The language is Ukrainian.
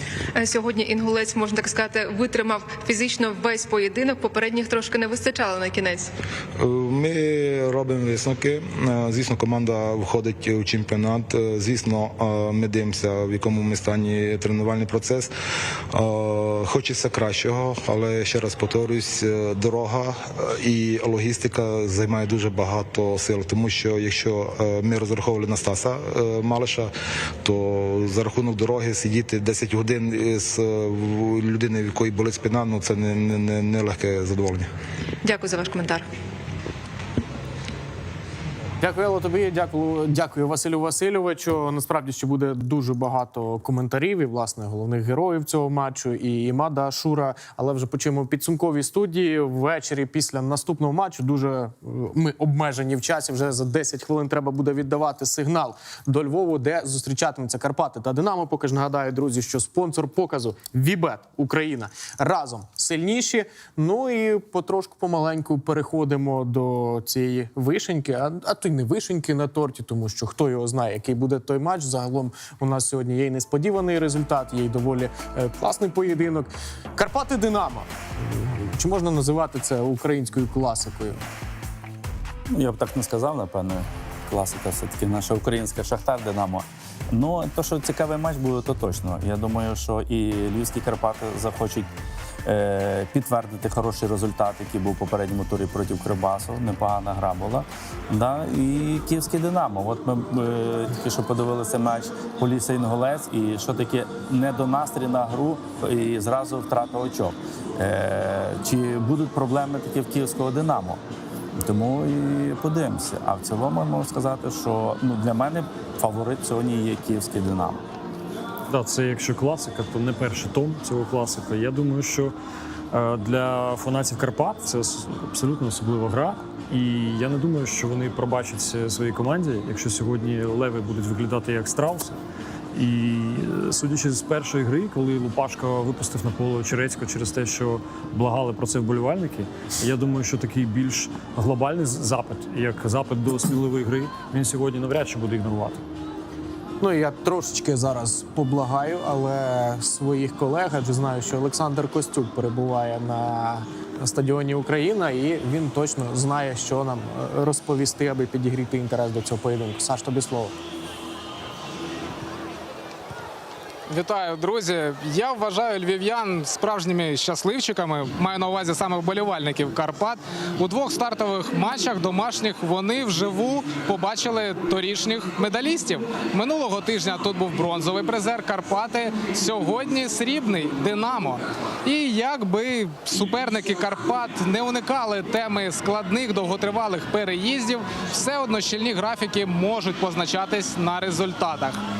Е, Сьогодні інгулець, можна так сказати, витримав фізично весь поєдинок. Попередніх трошки не вистачало на кінець. Е, Ми робимо висновки. Е, Звісно, команда входить у чемпіонат. Звісно, ми дивимося, в якому ми стані тренувальний процес. Хочеться кращого, але ще раз повторюсь, дорога і логістика займає дуже багато сил, тому що якщо ми розраховували на Стаса Малиша, то за рахунок дороги сидіти 10 годин з е, людини, в якої болить спина, ну це не, не, не, не легке задоволення. Дякую за ваш коментар. Дякую, Ело, тобі. Дякую, дякую Василю Васильовичу. Насправді ще буде дуже багато коментарів і власне головних героїв цього матчу. І Імада Ашура. Але вже почуємо підсумковій студії ввечері після наступного матчу. Дуже ми обмежені в часі. Вже за 10 хвилин треба буде віддавати сигнал до Львову, де зустрічатимуться Карпати та Динамо. Поки ж нагадаю, друзі, що спонсор показу Вібет Україна разом сильніші. Ну і потрошку помаленьку переходимо до цієї вишеньки. А, а не вишеньки на торті, тому що хто його знає, який буде той матч. Загалом у нас сьогодні є й несподіваний результат, є й доволі е, класний поєдинок. Карпати Динамо. Чи можна називати це українською класикою? Ну, я б так не сказав, напевно. Класика все-таки наша українська Шахтар Динамо. Ну, то, що цікавий матч буде, то точно. Я думаю, що і Львівські Карпати захочуть підтвердити хороший результат, який був у попередньому турі проти Кривбасу. Непогана гра була. Да? І Київський Динамо. От ми е, тільки що подивилися матч Полісся Інголець, і що таке недонастрій на гру і зразу втрата очок. Е, чи будуть проблеми такі в Київського Динамо? Тому і подивимося. А в цілому можу сказати, що ну для мене фаворит сьогодні є київський динамо. Да, це якщо класика, то не перший том цього класика. Я думаю, що е, для фанатів Карпат це абсолютно особлива гра. І я не думаю, що вони пробачать своїй команді, якщо сьогодні леви будуть виглядати як страуси. І е, судячи з першої гри, коли Лупашко випустив на поле Черецько через те, що благали про це вболівальники, я думаю, що такий більш глобальний запит, як запит до сміливої гри, він сьогодні навряд чи буде ігнорувати. Ну я трошечки зараз поблагаю, але своїх колег, адже знаю, що Олександр Костюк перебуває на стадіоні Україна, і він точно знає, що нам е, розповісти, аби підігріти інтерес до цього поєдинку. Саш, тобі слово. Вітаю, друзі. Я вважаю львів'ян справжніми щасливчиками. Маю на увазі саме вболівальників Карпат. У двох стартових матчах домашніх вони вживу побачили торішніх медалістів. Минулого тижня тут був бронзовий призер Карпати. Сьогодні срібний Динамо. І якби суперники Карпат не уникали теми складних довготривалих переїздів, все одно щільні графіки можуть позначатись на результатах.